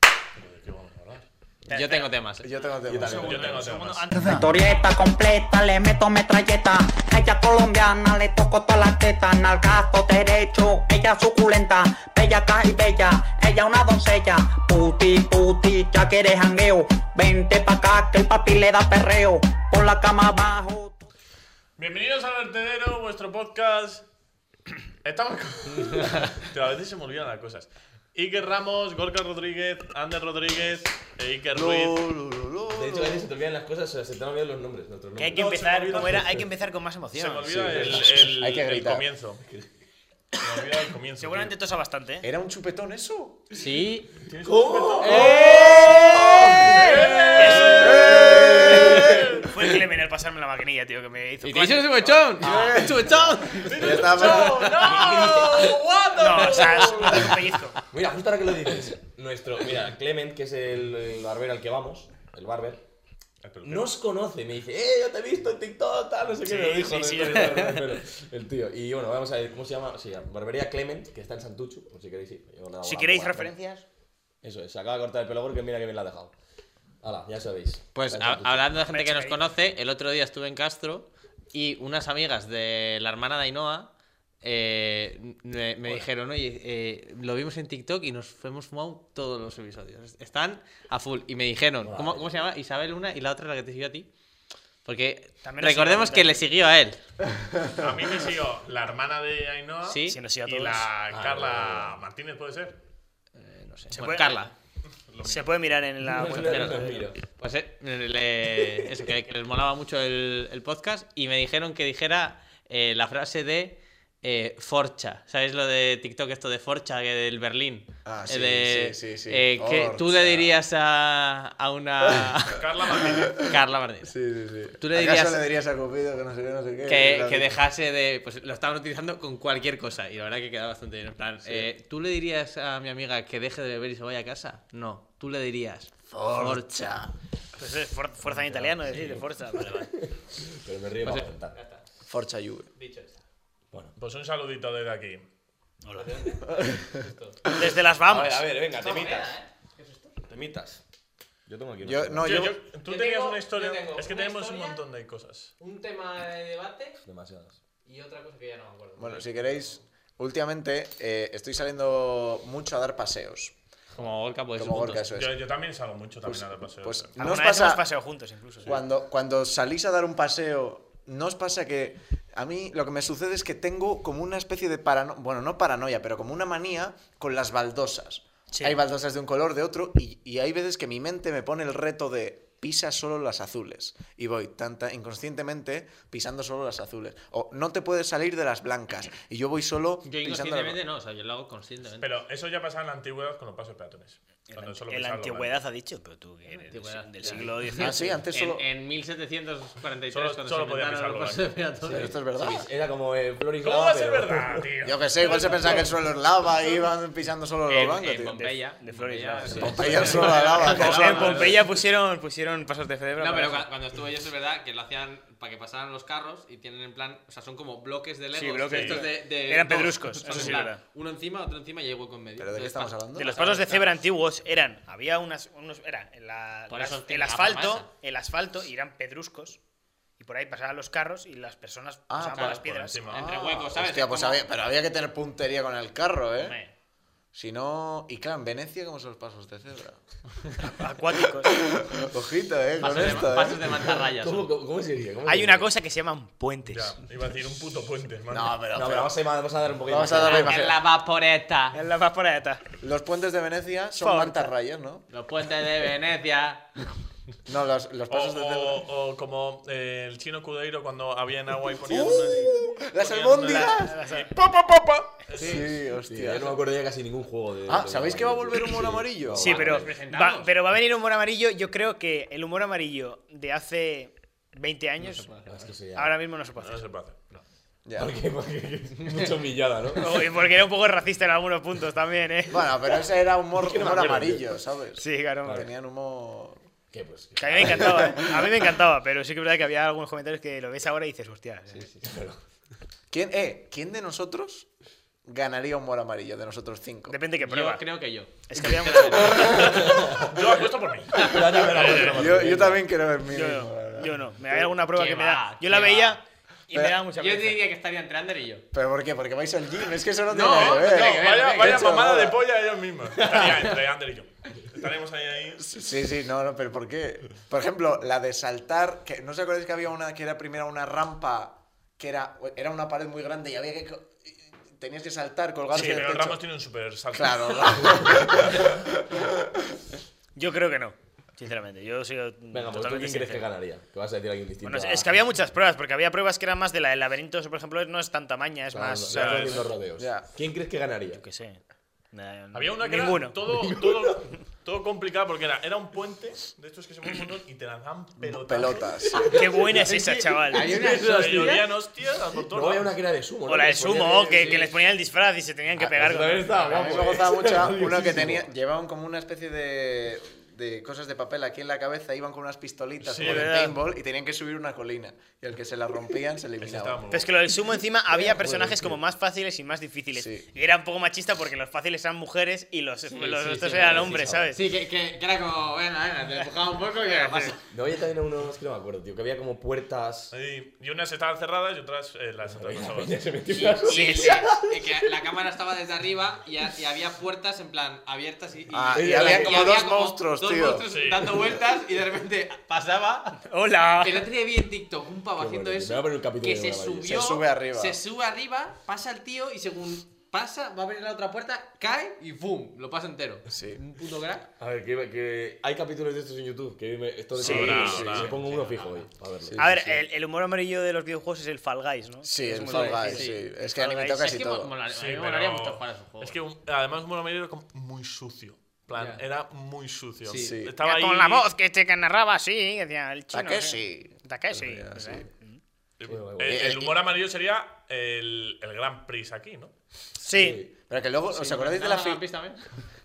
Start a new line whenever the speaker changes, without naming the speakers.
Yo tengo temas.
Yo tengo
Yo
temas.
también, yo tengo
segundo,
temas.
antes-
Historieta completa, le meto metralleta. Ella colombiana, le toco todas las tetas. Nalgazo derecho, ella suculenta. Bella caja y bella, ella una doncella. Puti, puti, ya que eres jangueo. Vente pa' acá que el papi le da perreo. Por la cama abajo.
Bienvenidos al vertedero, vuestro podcast. Estamos con... Tío, a veces se me olvidan las cosas. Iker Ramos, Gorka Rodríguez, Ander Rodríguez e Iker Ruiz.
De hecho, a veces se te olvidan las cosas, o se te han olvidado los nombres, nuestros
Que hay
nombres.
que
No, se me
empezar,
olvidó.
como era, hay que empezar con más emoción.
Se me olvida
Sí,
el,
verdad.
el-
Hay que
el
gritar.
comienzo. Se me olvida el comienzo.
Seguramente tosa bastante, ¿eh?
¿Era un chupetón eso?
Sí.
¡Eh!
¡Eh! Fue Clemen al pasarme la maquinilla, tío, que me hizo.
¿Y te dice un Pues, chubechón? Ah. ¡Un chubechón!
Ya estaba-
No, o sea, es un pellizco.
Mira, justo ahora que lo dices, nuestro. Mira, Clement, que es el, el barber al que vamos, el barber, nos conoce. Me dice, ¡eh, yo te he visto en TikTok! Tal, no sé
Sí,
qué me lo dijo.
sí,
¿no?
sí.
Pero, el tío. Y bueno, vamos a ver, ¿cómo se llama? Sí, Barbería Clement, que está en Santuchu. Si queréis ir. Yo le hago
Si
la-
queréis
la- la-
referencias.
Eso es, se acaba de cortar el pelo porque mira que bien la ha dejado. Hala, ya sabéis.
Pues
Está en
ha-
Santuchu.
hablando de gente que nos
Mecha ahí.
conoce, el otro día estuve en Castro y unas amigas de la hermana de Ainhoa eh, me, me dijeron, oye, eh, lo vimos en TikTok y nos hemos fumado todos los episodios. Están a full. Y me dijeron,
Mola,
¿cómo,
eh.
¿cómo se llama? Isabel una y la otra la que te siguió a ti. Porque
También la
recordemos
sigo,
que
también.
le siguió a él.
A mí me siguió la hermana de Ainhoa
Sí.
Si nos sigue a
y
todos.
la
Ah, vale,
Carla Martínez, ¿puede ser?
Eh, no sé.
Se
Bueno,
puede-
Carla.
Se puede mirar en la
Mira,
web.
mira,
Pero-
mira.
Pues eh, le- eso, que, que les molaba mucho el, el podcast y me dijeron que dijera eh, la frase de eh, Forcha. ¿Sabéis lo de TikTok esto de Forcha, que del Berlín?
Ah,
Eh,
sí,
de,
sí, sí, sí,
eh, que tú
Forcha.
le dirías a, a una...
Carla Martínez.
Carla Martínez.
Sí, sí, sí.
Tú le
¿Acaso
dirías-
le dirías a Cupido que no sé qué, no sé qué?
Que,
Claro.
que dejase de... Pues lo estaban utilizando con cualquier cosa y la verdad que quedaba bastante bien. En plan, eh, ¿tú le dirías a mi amiga que deje de beber y se vaya a casa? No, tú le dirías Forcha.
Pues es for- fuerza en italiano, decir, de fuerza. Vale, vale.
Pero me río
pues,
para contar.
Forcha Juve.
Pues un saludito desde aquí.
Desde las
pues,
A ver,
Bahamas.
a ver, venga, temitas. Temitas. Yo tengo aquí.
eh. Yo, no,
Tío,
yo,
yo- tú
yo
tenías
tengo-
una historia.
yo tengo
Es que
una
tenemos un
historia.
montón de cosas.
Un tema de debate
Demasiadas.
y otra cosa que ya no me acuerdo.
Bueno, si queréis, últimamente eh, estoy saliendo mucho a dar paseos.
Como Gorka, pues.
como Gorka, eso es.
Yo, yo también salgo mucho también a dar paseos.
pues,
¿eh?
¿no
Alguna
os
vez hemos
pasa
paseado juntos, incluso. sí.
cuando, cuando salís a dar un paseo, no os pasa que a mí lo que me sucede es que tengo como una especie de paranoia, bueno, no paranoia, pero como una manía con las baldosas.
Sí.
Hay baldosas de un color, de otro, y, y hay veces que mi mente me pone el reto de pisa solo las azules. Y voy tanta inconscientemente pisando solo las azules. O no te puedes salir de las blancas. Y yo voy solo
Yo
pisando las
inconscientemente no, o sea, yo lo hago conscientemente.
Pero eso ya pasaba en la antigüedad con los pasos de peatones. Cuando solo
En la
pisaba lo
antigüedad ha dicho, pero tú que eres
Antigüedad.
del siglo XIX.
Ah, sí, antes solo.
en, en 1743,
Solo-
cuando
solo
se
podía
inventaron los pasos
pisarlo,
de
Pero
peatones.
esto es verdad.
Era como eh, flor y
blanco. ¿Cómo va
clava,
a ser
pero-
verdad, tío?
Yo que sé, igual se pensaba que el suelo es lava y iban pisando solo los
En,
blancos,
en
tío.
Pompeya.
de Flores,
Pompeya,
claro,
sí.
sí.
Pompeya el suelo era lava.
Pompeya.
tío.
en Pompeya pusieron, pusieron pasos de cebra.
No,
para-
pero cua- cuando estuve yo, eso es verdad que lo hacían para que pasaran los carros y tienen en plan. O sea, son como bloques de Legos.
Sí, bloques.
estos de- de
Eran
dos.
pedruscos,
Son
eso
en
sí,
plan,
verdad.
Uno encima, otro encima y hay hueco en medio.
¿Pero de qué
Entonces, pa-
estamos hablando?
De los pasos de cebra antiguos eran, había unas, unos, era en la-
Por
las-
eso tiene
el
la
asfalto,
fama
el asfalto, y eran pedruscos, y por ahí pasaban los carros y las personas
Ah,
pasaban por
claro,
las
por
piedras.
encima.
Entre huecos, ¿sabes?
Hostia, pues
Como-
había, pero había que tener puntería con el carro, ¿eh?
Hombre,
Si no... Y claro, en Venecia, ¿cómo son los pasos de cebra?
Acuáticos.
Ojito, ¿eh? Con
Pasos de,
esto,
pasos
¿eh?
de mantarrayas.
¿Cómo, cómo, cómo sería? ¿Cómo
Hay
sería?
una cosa que se llaman puentes.
Ya, iba a decir un puto puente, hermano.
No, pero...
No, pero vamos a, vamos a dar un poquito
Vamos
más.
a darle
Ah,
imagen.
la vaporeta.
Es la más por allá.
Los puentes de Venecia son
Por-
mantarrayas, ¿no?
Los puentes de Venecia.
No, los, los
O,
pasos pues de cebra.
o- o como eh, el chino Cudeiro cuando había en agua y ponían una.
¡Uh! ¡Las
ponían
albóndigas!
una- Sí.
Sí,
Sí, yo
hostia.
no me acuerdo ya casi ningún juego de.
Ah,
de-
¿sabéis que va a volver un mono
Sí.
amarillo?
Sí,
Vale,
pero
nos presentamos.
va, pero va a venir humor amarillo. Yo creo que el humor amarillo de hace 20 años
Ah, Es que se llama.
ahora mismo no se puede
No
hacer.
se puede hacer.
Ya.
¿Por qué? Porque es mucha humillada, ¿no?
Uy, Porque era un poco racista en algunos puntos también, ¿eh?
Bueno, pero ese era humor,
no me
humor
acuerdo,
amarillo, ¿sabes?
Sí, claro. hombre.
Tenían humor...
¿Qué? Pues.
Que a mí me encantaba, ¿eh? a mí me encantaba, pero sí que es verdad que había algunos comentarios que lo ves ahora y dices, hostia. ¿eh?
Pero-
¿Quién, eh, ¿Quién de nosotros ganaría humor amarillo de nosotros cinco?
Depende que
Yo
prueba.
creo que yo.
Es que había
Yo apuesto por mí.
Yo, yo también quiero ver mi
Yo
mismo, la
no.
verdad.
Yo no. Me había alguna prueba
¿Qué
que me
va?
da. Yo la
¿Qué
veía
va?
y me daba mucha
Yo
pena.
diría que estaría entre Ander y yo.
¿Pero por qué? Porque vais al gym. Es que eso no tiene
No,
nada que
no
ver.
tiene que ver.
Vaya,
qué
vaya
chorrada.
mamada de polla ellos mismos. Estaría entre Ander y yo. Estaremos ahí, ahí.
Sí, sí, no, no, pero ¿por qué? Por ejemplo, la de saltar, que no os acordáis que había una que era primero una rampa, que era, era una pared muy grande y había que co- tenías que saltar colgarte
Sí,
del
pero
techo.
Ramos tiene un super salto.
Claro,
Yo creo que no. Sinceramente, yo soy
Venga, pues tú
totalmente
quién crees que
sincero.
ganaría? Que vas a decir a alguien distinto. Ah,
Bueno, es-
a-
es que había muchas pruebas, porque había pruebas que eran más de la del laberinto, eso, por ejemplo, no es tanta maña, es
Claro,
más...
no, no
¿sabes?
haciendo rodeos.
Ya.
¿Quién crees que ganaría?
Yo qué sé. Nah,
Había una que
Ninguno.
era todo, todo, todo complicado porque era, era un puente de estos que se mueven un montón y te lanzaban pelotas.
pelotas.
Qué buena es esa, chaval.
Hay una
Y olían hostias a por todos
No había
lados.
una que era de sumo. ¿no?
O la
Que
de
se ponía
sumo,
de-
que,
sí.
que les ponían el disfraz y se tenían que
Ah,
pegar.
eso
con-
también estaba
A mí
guapo,
me
eh.
gustaba mucho
Está
uno que
divertidísimo.
tenía, llevaban como una especie de, de cosas de papel aquí en la cabeza, iban con unas pistolitas
Sí,
como de
¿verdad?
paintball y tenían que subir una colina. Y el que se la rompían se
Ese estaba
eliminaba.
muy
Pero es que lo del sumo encima había personajes como más fáciles y más difíciles.
Sí.
Y era un poco machista porque los fáciles eran mujeres y los, los
sí,
otros
sí,
eran
sí,
hombres,
sí,
¿sabes?
Sí, que, que, que era como, venga, venga, te empujaba un poco y ya pasa.
No, había también uno, es que no me acuerdo, tío, que había como puertas.
bueno. Y, y unas estaban cerradas y otras eh, las atravesaban.
Ya se metió
Y,
una-
y- y- y que la cámara estaba desde arriba y, ha- y había puertas en plan abiertas y, y-
Ah, y había como dos monstruos,
dos
tío.
monstruos
Sí.
dando vueltas y de repente pasaba.
¡Hola!
El otro día vi en TikTok un pavo
Qué
haciendo
bueno, tío. Me voy a
eso
poner un capítulo
que
de
se
Nueva York.
subió,
Se sube arriba.
se sube arriba, pasa el tío y según pasa va a abrir la otra puerta, cae y ¡pum! lo pasa entero.
Sí.
Un puto crack.
A ver, que, que hay capítulos de estos en YouTube. Que me, esto de
Sí, Ah,
Habrá,
sí,
habrá.
sí.
Me pongo uno fijo hoy. A verlo.
Sí.
A ver, el, el humor amarillo de los videojuegos es el Fall Guys, ¿no?
Sí,
Es
el
muy
Fall
difícil.
Guys, sí. Es que
Fall
han
Guys.
imitado
Es
casi
que
todo.
mola- a mí
Sí,
me
pero-
molaría mucho jugar a esos juegos.
Es que un- además Mono Amarillo era como muy sucio. En plan,
Ya.
era muy sucio.
Sí. Sí.
Estaba ahí,
con la voz que te narraba así, decía el chino.
Takeshi.
Takeshi.
Ya,
o
sí.
sea.
eh, El, humor amarillo sería el, el Gran Prix aquí, ¿no?
Sí.
Pero que luego, ¿os acordáis de la fi-